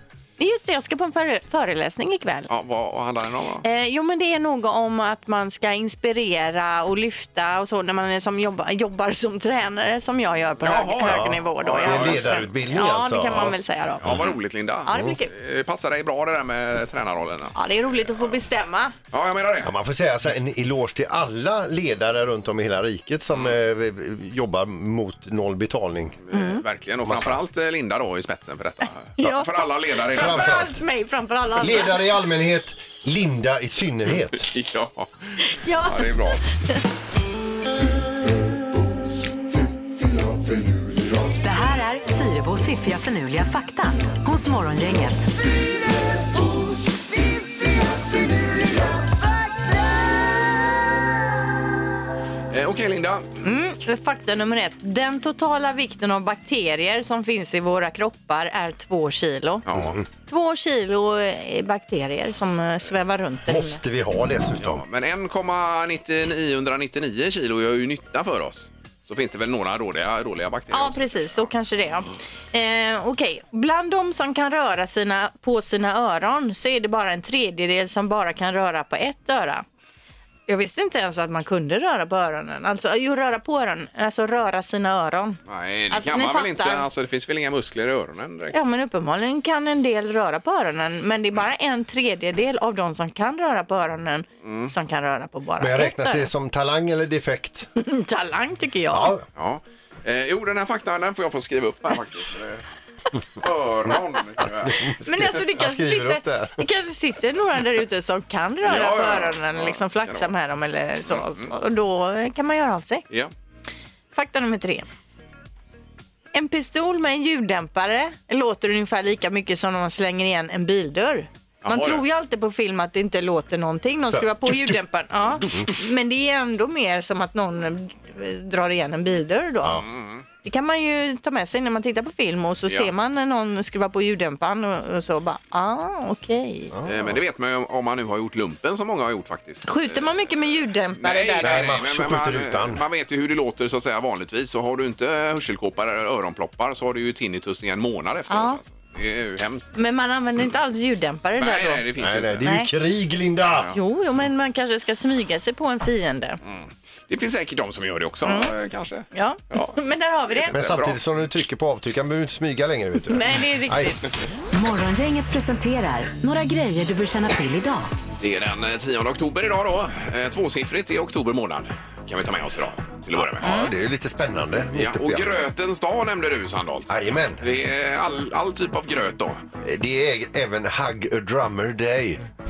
Men Just det, jag ska på en före föreläsning ikväll. ja vad vad handlar den om då? Eh, jo men det är något om att man ska inspirera och lyfta och så när man är som jobba, jobbar som tränare som jag gör på Jaha, hög, ja. hög nivå. Då. Ja, Jag det är har- ledarutbildning ja, alltså. Ja det kan Ja. man väl säga då. Ja, vad roligt Linda. Ja, det blir kul. Eh, Passar dig bra det där med tränarrollerna? Ja, det är roligt att få bestämma. Ja, jag menar det. Ja, man får säga så här, en eloge till alla ledare runt om i hela riket som Mm. eh, jobbar mot noll betalning. Eh, Verkligen. Och framförallt eh, Linda då i spetsen för detta. Ja. För alla ledare. i Framför- Framförallt mig, framförallt alla. Ledare i allmänhet, Linda i synnerhet. Ja. ja, Ja. det är bra. Det här är Fyrabos fiffiga förnuliga fakta hos Morgongänget. Eh, Okej Linda. Fakta nummer ett. Den totala vikten av bakterier som finns i våra kroppar är två kilo. Ja. Två kilo eh, bakterier som eh, svävar runt där inne. Måste vi ha dessutom. Ja, men 1,999 kilo gör ju nytta för oss. Så finns det väl några dåliga, dåliga bakterier Ja, också. precis. Så kanske det är. Eh, Okej, bland de som kan röra sina, på sina öron så är det bara en tredjedel som bara kan röra på ett öra. Jag visste inte ens att man kunde röra på öronen. Alltså, jo, röra på öronen. Alltså röra sina öron. Nej, det Alltså, kan ni man väl inte. fattar. Alltså, det finns väl inga muskler i öronen direkt. Ja, men uppenbarligen kan en del röra på öronen, men det är bara en tredjedel av de som kan röra på öronen som kan röra på bara Mm. Men jag räknas det ett som talang eller defekt? öron. Talang tycker jag. Ja, Ja. Eh, jo, den här faktan den får jag få skriva upp här faktiskt. Eh, Öron. Men alltså det kanske, skriver upp det sitter, här. det kanske sitter några där ute som kan röra Ja, på ja, ja. öronen, Ja, liksom kan det flaxa vara. med dem eller så. Mm. Och då kan man göra av sig. Ja. Fakta nummer tre. En pistol med en ljuddämpare låter ungefär lika mycket som när man slänger igen en bildörr. Jaha, Man det. tror ju alltid på film att det inte låter någonting. De skruvar på ljuddämparen. Ja. Men det är ändå mer som att någon eh, drar igen en bildörr då. Det kan man ju ta med sig när man tittar på film och så Ja. ser man när någon skruvar på ljuddämparen och, och så bara, ah, okej. Eh, men det vet man ju om- om man nu har gjort lumpen som många har gjort faktiskt. Skjuter man mycket med ljuddämpare där? nej. man skjuter man, utan. man vet ju hur det låter så att säga vanligtvis. Så har du inte hörselkåpor eller öronploppar så har du ju tinnitus i en månad efteråt. Ja. Alltså. Det är ju hemskt. Men man använder inte alls ljuddämpare där Nej, då? nej, det finns nej, ju nej, inte. det är ju Nej. krig Linda! Jo, jo, men man kanske ska smyga sig på en fiende. Det finns säkert de som gör det också, eh, kanske. Mm. Ja, Ja. men där har vi det. Bra. Men samtidigt som du trycker på avtryckaren behöver du inte smyga längre vet du. Nej, det är riktigt. Nej. Morgongänget presenterar några grejer du bör känna till idag. Det är den eh, 10 oktober idag då. Eh, Tvåsiffrigt i oktober månad kan vi ta med oss idag till att börja med. Mm. Ja, det är ju lite spännande. mitt Ja, uppe i och allt. grötens dag nämnde du Sandholt. Jajamän. Det är all, all typ av gröt då. Det är även Hug a Drummer Day.